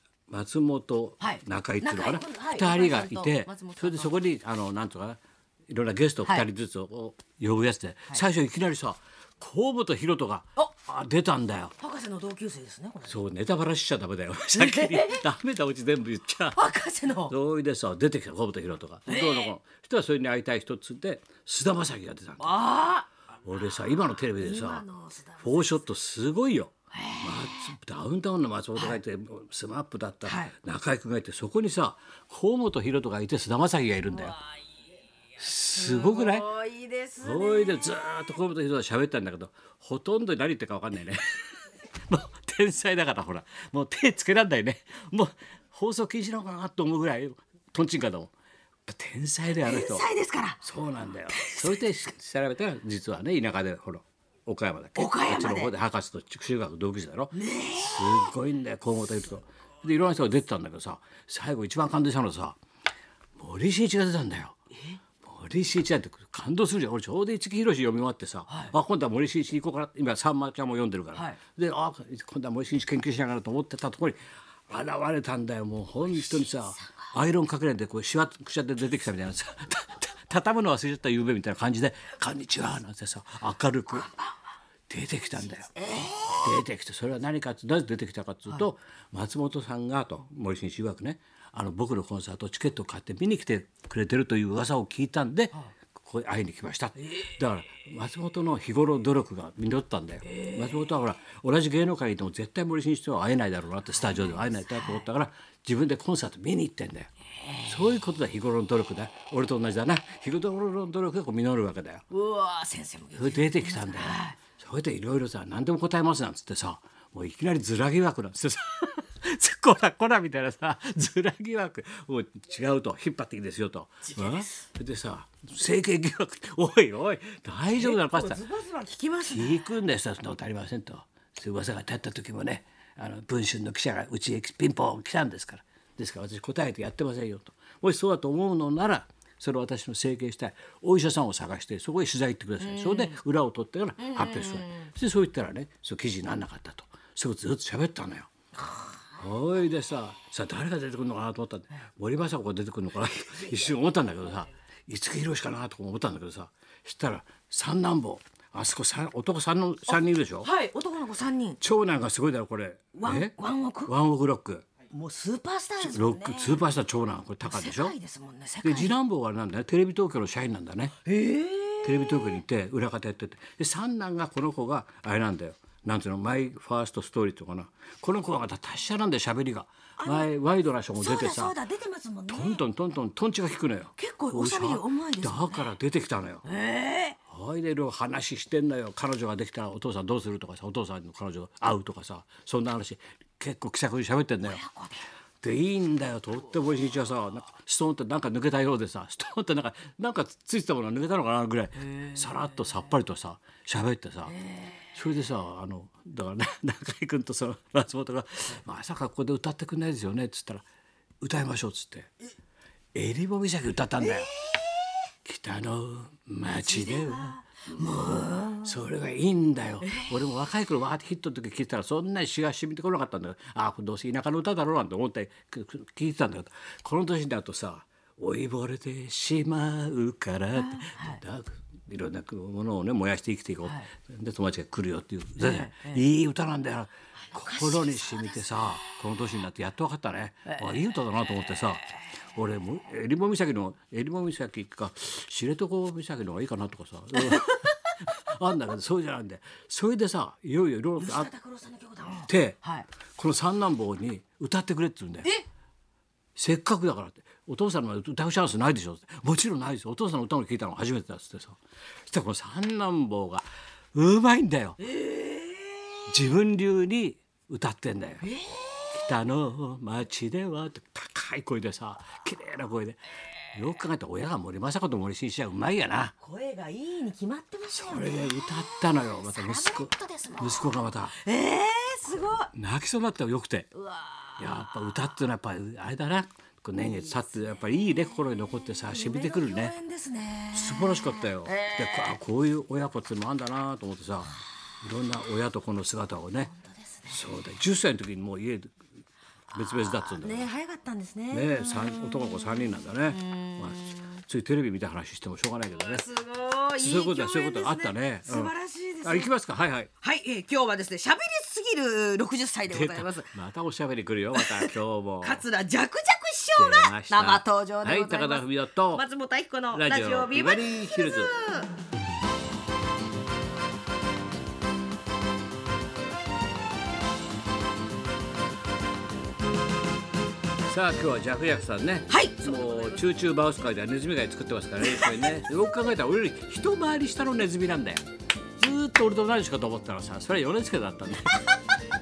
松本、はい中井っていうのかな中井君はい二、人がいて松本さんとそれでそこにあのなんとかないろんなゲストを二人ずつを呼ぶやつで、最初いきなりさ河本大翔がおあ出たんだよ博士の同級生ですねこれそうネタバラしちゃダメだよ 先にダメだうち全部言っちゃう博士の同意でさ出てきた小本博とか、どうのこうの人はそれに会いたい人っつって菅田将暉が出たんだあ俺さ今のテレビで今さの須田さんフォーショットすごいよ松ダウンタウンの松本がいて、スマップだったはい中居君がいてそこにさ河本博とがいて菅田将暉がいるんだよすごくない多いですねそれでずーっと河本博が喋ったんだけどほとんど何言ってるか分かんないね もう天才だからほらもう手つけらんないねもう放送禁止なのかなと思うぐらいとんちんかんだもんやっぱ天才だよあの人天才ですからそうなんだよそれでし調べたら実はね田舎でほら岡山だっけ岡山でこっちの方で博士と中学同級生だろ、すっごいんだよ河本言うとでいろんな人が出てたんだけどさ最後一番感動したのはさ森進一が出たんだよ森進一なんて感動するじゃん俺ちょうど五木ひろし読み終わってさ、あ今度は森進一行こうかな今さんまちゃんも読んでるから、はいであ今度は森進一研究しながらと思ってたところに現れたんだよもう本当にさアイロンかけられてこうしわくしゃって出てきたみたいなさたた畳むの忘れちゃったゆうべみたいな感じで「こんにちは」なんてさ明るく出てきたんだよ。出てきてそれは何かってなぜ出てきたかっていうと、松本さんがと森進一曰くねあの僕のコンサートチケットを買って見に来てくれてるという噂を聞いたんで、ここに会いに来ました、だから松本の日頃努力が実ったんだよ、松本はほら同じ芸能界にいても絶対森進一とは会えないだろうなってスタジオでは会えないだろうと思ったから自分でコンサート見に行ってんだよ、そういうことだ日頃の努力だ俺と同じだな日頃の努力がこう実るわけだようわー先生もそれで出てきたんだよ。それでいろいろさ何でも答えますなんつってさもういきなりずら疑惑なんつってさ こらこらみたいなさずら疑惑もう違うと引っ張っていいですよと。うんそれでさ整形疑惑おいおい大丈夫なのかって言ったらズバズバ聞きますね聞くんですよそんなことありませんとそういう噂が立った時もねあの文春の記者がうちへピンポン来たんですからですから私答えてやってませんよともしそうだと思うのならそれを私の整形したいお医者さんを探してそこへ取材行ってくださいそれで裏を取ってから発表してくださいでそう言ったらねそう記事にならなかったとそうずっと喋ったのよ。おいでささあ誰が出てくるのかなと思ったんで森政子が出てくるのか なと一瞬思ったんだけどさ五木ひろしかなとか思ったんだけどさそしたら三男坊あそこ三男三の三人いるでしょはい男の子三人長男がすごいだろこれワンえワンオクワンオクロックもうスーパースターですロもんッねクスーパースター長男これ高でし世ょ界ですもんね世で界次男坊はあれなんだねテレビ東京の社員なんだねええテレビ東京にいて裏方やっててで三男がこの子があれなんだよなんていうのマイファーストストーリーとかなこの子がまた達者なんだよ喋りが前ワイドな人もそ出うてださそうだ出てますもんねトントントントントンチが効くのよ結構おしゃべり重いですよねだから出てきたのよええはいでいろいろ話してんのよ彼女ができたらお父さんどうするとかさお父さんの彼女が会うとかさそんな話結構気さくに喋ってんだよここででいいんだよとってもおいしい一はさなんかストーンってなんか抜けたようでさス トーンってなんかなんかついてたものが抜けたのかなぐらいさらっとさっぱりとさ喋ってさそれでさあのだからな 中居君とその松本が「まさかここで歌ってくんないですよね」っつったら「歌いましょう」っつって「えりも岬」歌ったんだよ。北の街ではそれがいいんだよ俺も若い頃わーってヒットの時聞いてたらそんなに詩が染みてこなかったんだけどああこれどうせ田舎の歌だろうなんて思ってくく聞いてたんだけどこの年になるとさ「老いぼれてしまうから」って、だいろんなものをね燃やして生きていこう、で友達が来るよっていう、ねいい歌なんだよ心に染みてさこの年になってやっと分かったね、あいい歌だなと思ってさ俺も襟裳岬の襟裳岬か知床岬の方がいいかなと かさあんだけどそうじゃないんでそれでさいよいよいろいろあっ田拓郎さんの曲だ。て、はいこの三男坊に歌ってくれって言うんだよえせっかくだからってお父さんの前で歌うチャンスないでしょってもちろんないですお父さんの歌を聞いたの初めてだっつってさそしたらこの三男坊がうまいんだよ、自分流に歌ってんだよ、北の町ではって高い声でさ綺麗な声でよく考えたら親が森政子と森進一はうまいやな声がいいに決まってますよこれね。で歌ったのよまた息サラ子ブレッドですもん息子がまたええすごい。泣きそうになったよよくてうわやっぱ歌ってのはやっぱりあれだなこう年月経ってやっぱりいいね心に残ってさしみてくるー。ね共演ですね。素晴らしかったよ、えでこあこういう親子ってのもあんだなと思ってさいろんな親と子の姿をねそうだよ10歳の時にもう家で別々だっつうんだよね早かったんですね。ねえ三男の子3人なんだね、まあ、ついテレビ見た話してもしょうがないけどねすごい。そういうことだいそういうこ共演ですとあったね、うん素晴らしいですあね行きますかはいはいはい、えー、今日はですね、喋りすぎる六十歳でございます。またおしゃべり来るよまた今日 も桂ジャク師出匠まがした生登場でござはいい高ま田す。文夫と松本明子のララジジオオビビババリリーーヒヒルルズズ。さあ今日はジャクジャクさんねはいもうチューチューバウス会ではネズミ街作ってますからね一緒にねよく考えたら俺より一回り下のネズミなんだよずーっと俺と同じかと思ったらさそれは米津家だ ったんだよ